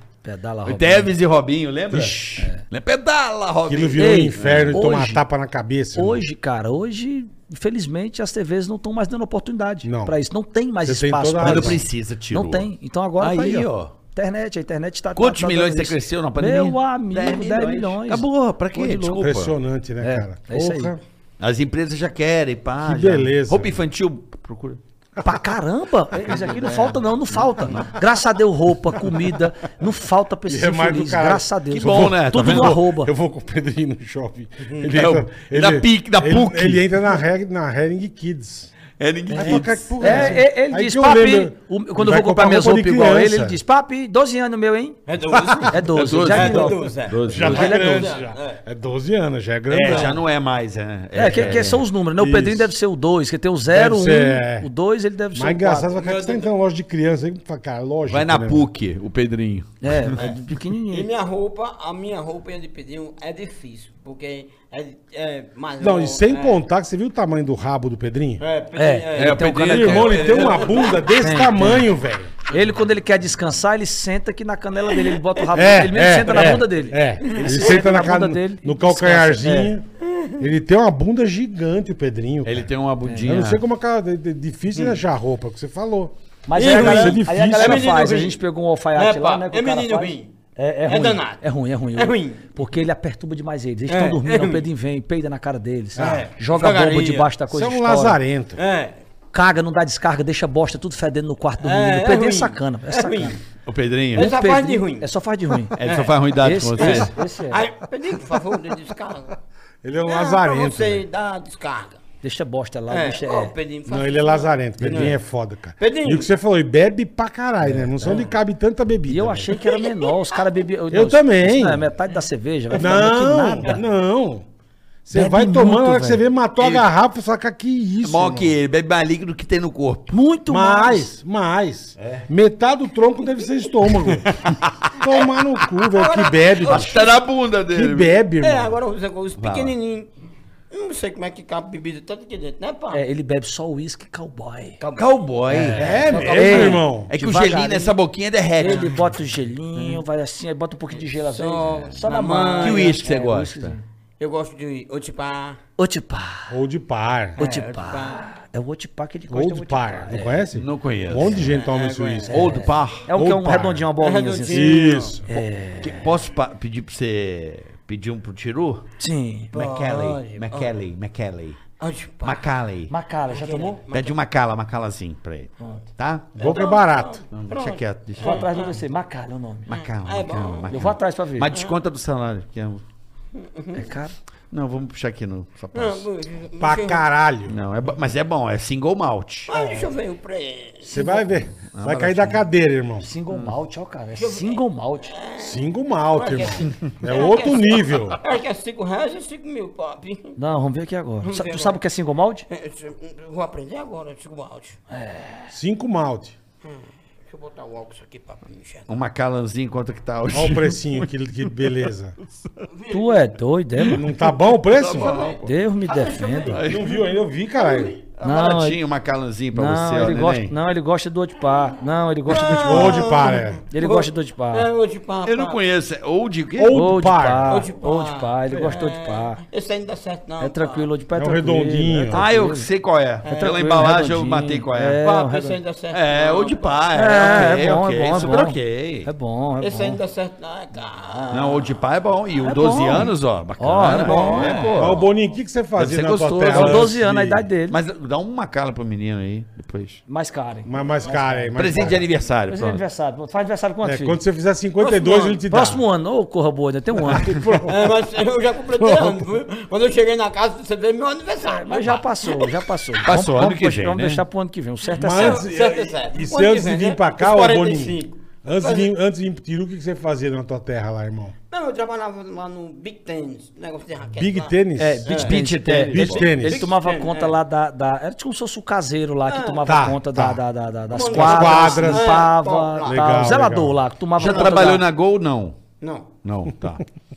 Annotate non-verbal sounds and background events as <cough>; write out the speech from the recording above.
Pedala, O Robinho. é Teves e Robinho, lembra? Ixi. É. Pedala, Robinho. Aquilo virou um Ei, inferno de hoje- tomar tapa na cabeça. irmão. Hoje, cara, hoje, infelizmente, as TVs não estão mais dando oportunidade Não. pra isso. Não tem mais Você tem espaço toda a pra razão. Quando isso. precisa, tirou. Não tem. Então agora tá Aí, aí, ó. ó. Internet, a internet tá. Quantos tá- tá milhões dando você isso. cresceu na pandemia? Meu amigo, 10 10 milhões. milhões. Acabou, pra quê? Pô, de Desculpa. Impressionante, né, É, cara? é isso aí. Porra. As empresas já querem, pá. Que já. beleza. Roupa infantil, procura. Pra <laughs> caramba! Isso aqui É. não falta, não, não falta. Graças a Deus, roupa, comida, não falta pra esse E é mais do feliz. caralho. Graças a Deus. Que bom, né? Tá Tudo vendo? no arroba. Eu vou com o Pedrinho no shopping. Uhum. Ele É, o- da PIC, da ele- PUC. Ele entra na, Hering- na Hering Kids. É, ninguém Aí quis. fala, que porra É, essa? ele, ele Aí diz, que um eu papi, lembro- o- quando eu vai vou comprar minhas roupa roupas de igual a ele, criança. ele diz, papi, 12 anos meu, hein? É 12. É 12, É 12, já é é 12. 12, é. 12, Já tá Ele é grande, 12, já. é. É 12 anos, já é grande. É, já não é mais, né? É, que, que são os números, né? O Isso. Pedrinho deve ser o 2, que tem o 0, Deve 1, ser, é. o 2, ele deve ser Mas o 4. engraçado, cara, que você tá entrando na loja de criança. Aí, fala, cara, lógico. Vai na né? PUC, o Pedrinho. É, é E pequenininho. minha roupa, a minha roupa de pediu é difícil, porque é, é mais Não, e sem é, contar que você viu o tamanho do rabo do Pedrinho? É, pedi- É, é. ele É, o tem um Pedrinho, Meu canecão. irmão, ele tem uma bunda desse Tem, tamanho, velho. Ele, quando ele quer descansar, ele senta aqui na canela dele, ele bota o rabo É, ele mesmo é, senta é, na bunda dele. É, ele, senta na, bunda dele. No e É. calcanharzinho. É. Ele tem uma bunda gigante, o Pedrinho. Ele cara. tem uma Eu bundinha. não sei como é que é é difícil de achar roupa, que você falou. Mas Ih, aí, a isso galera, é aí difícil. a galera É menino faz, a ruim. gente pegou um alfaiate É, lá, pá, né? que é o cara menino faz. ruim. É, é ruim. danado. É ruim, é ruim. É ruim. Porque ele aperta tudo demais eles. Eles É, estão é dormindo, ruim. o Pedrinho vem, peida na cara deles, É, joga a esfregaria. bomba debaixo da coisa. Você é um estoura. lazarento. É. Caga, não dá descarga, deixa bosta tudo fedendo no quarto do É, menino. é o Pedrinho é ruim. sacana. É É sacana. ruim. O Pedrinho. Ele O só faz de ruim. É só faz <laughs> de ruim. Ele só faz ruindade com Esse, você. esse, esse é. Aí, pedi, por favor, dê descarga. Ele é <laughs> um Não, pra lazarento. você velho. dá a descarga. Deixa bosta lá, É, deixa. ó, é. Pedrinho, faz- Não, ele é lazarento. Pedrinho é. foda, cara. Pedrinho. E o que você falou, e bebe pra caralho, né? Não sei onde cabe tanta bebida. né? E eu velho. achei que era menor, os caras bebiam. Eu os- também. isso não é metade da cerveja, vai ficar meio que nada. Não, não. Você Bebe vai tomando, a hora muito, que você vê, velho. matou Ele- a garrafa, fala, cara, que isso. Mó irmão. que ele bebe mais líquido que tem no corpo. Muito mais. Mais, mais. Metade do tronco deve ser estômago. Tomar no cu, velho. Que bebe, bicho. Tá na bunda dele. Que bebe, um irmão. É, agora os, os pequenininhos. Não sei como é que cabe bebida tanto aqui dentro, né, pá? É, ele bebe só uísque cowboy. né? Cowboy. É, É, mesmo, irmão. é que o Devagarinho. gelinho nessa boquinha derrete. Ele bota o gelinho, vai assim, aí bota um pouquinho de gelo às Só- vezes. Só na na É, mão. manga. Que uísque você gosta? Eu gosto de otipá. Otipá. Ou de par. É, Otipá. É o Otipá que ele gosta. Ou de é o Otipar. par. Não conhece? Não conheço. Um monte de gente toma isso. isso. Old Par. É um que é um Opa. redondinho, uma bolinha. assim. Redondinho. Isso. Que- Posso pa- pedir pra você pedir um pro Tiru? Sim. McKelly. McKelly. McKelly. Otipá. Macalay. Macala, já tomou? Pede uma cala, uma calazinha pra ele. Tá? Boca é barato. Não, deixa quieto. Deixa Vou atrás de você. Macala é o nome. Macala, É bom. macala, Eu vou macala. atrás pra ver. Mas desconta do salário. porque é um- É caro. Não, vamos puxar aqui no Não, sapato. bu- bu- Pra bu- caralho. Não, é, bo- mas é bom, é single Ah. malt. Mas deixa eu ver o preço. Você vai ver. Vai cair da cadeira, irmão. Single Hum. malt, ó, cara. É single malt. Cinco malte, irmão. É outro nível. Acho que é 5 reais e 5 mil, papi. Não, vamos ver aqui agora. Sa- ver Tu agora. sabe o que é single malt? É, isso- eu Vou aprender agora, desculpa, áudio. Cinco malte. Deixa eu botar o óculos aqui, papi, me enxergar. Uma calanzinha enquanto que tá hoje. Olha o precinho, que, que beleza. Tu é doido, é, mano? Não tá bom o preço? Não, Deus me defenda. viu ainda, eu vi, caralho. Tá Não, baratinho uma calanzinha pra Não, você, ó, ele neném. gosta, não, ele gosta do Odipá. Não, ele gosta do Odipá. Ou de par, é. Ele gosta do Odipá. É, hoje, papai. Eu não conheço. é Old o quê? Old- Odipá. Hoje, pá. Odipá, ele gosta do Odipá. É, Esse aí não dá certo, não. É tranquilo, Odipá é É um tranquilo. redondinho. é Ah, eu sei qual é. Pela tranquilo, embalagem eu redondinho. matei qual é. É, um Papi, esse aí redondo. não dá certo. É, não, ou de papi. pá, É, é, ok, é bom, ok, é bom, super é bom. ok. É bom, é Esse aí não bom. dá certo, não, é cara. Não, o de pá é bom, e o É 12 bom. anos, ó, bacana. Ó, é bom, é, é. pô. Mas o Boninho, o que, que você fazia Deve ser na tua gostoso. terra? São São 12 antes É anos a de- idade dele. Mas dá uma cala pro menino aí, depois. Mais caro. hein? Mas mais cara, hein? mais Presente de cara. aniversário, Mas é pronto. aniversário. Faz aniversário quanto, É, filho? quando você fizer 52, ele te dá. Próximo ano. Ô, corra boa, ainda tem um ano. É, mas eu já <laughs> completei ano, viu? Quando eu cheguei na casa, você fez meu aniversário. Mas já passou, já passou. Passou, ano que deixar- vem, Vamos né? deixar pro ano que vem. O certo é Mas certo. antes, certo, é certo. e se Quando antes de tiver, vir né? pra cá, Os ô 45. Boninho, antes de, vir- antes de vir pro Tiru, o que que você fazia na tua terra lá, irmão? Não, eu trabalhava lá no Big Tennis, negócio de raquete. Big lá. tênis? É, beach Beach tennis. tennis. Ele- Beach tennis. Ele tomava Beach conta tennis, lá da, da- Era tipo como se fosse o caseiro lá que tomava tá, conta tá. da- da- da- da- das Das quadras, quadras. limpava, É, tal. legal, zelador legal. lá, que tomava Já conta trabalhou da- na Gol? Não. Não. <laughs> Não, tá.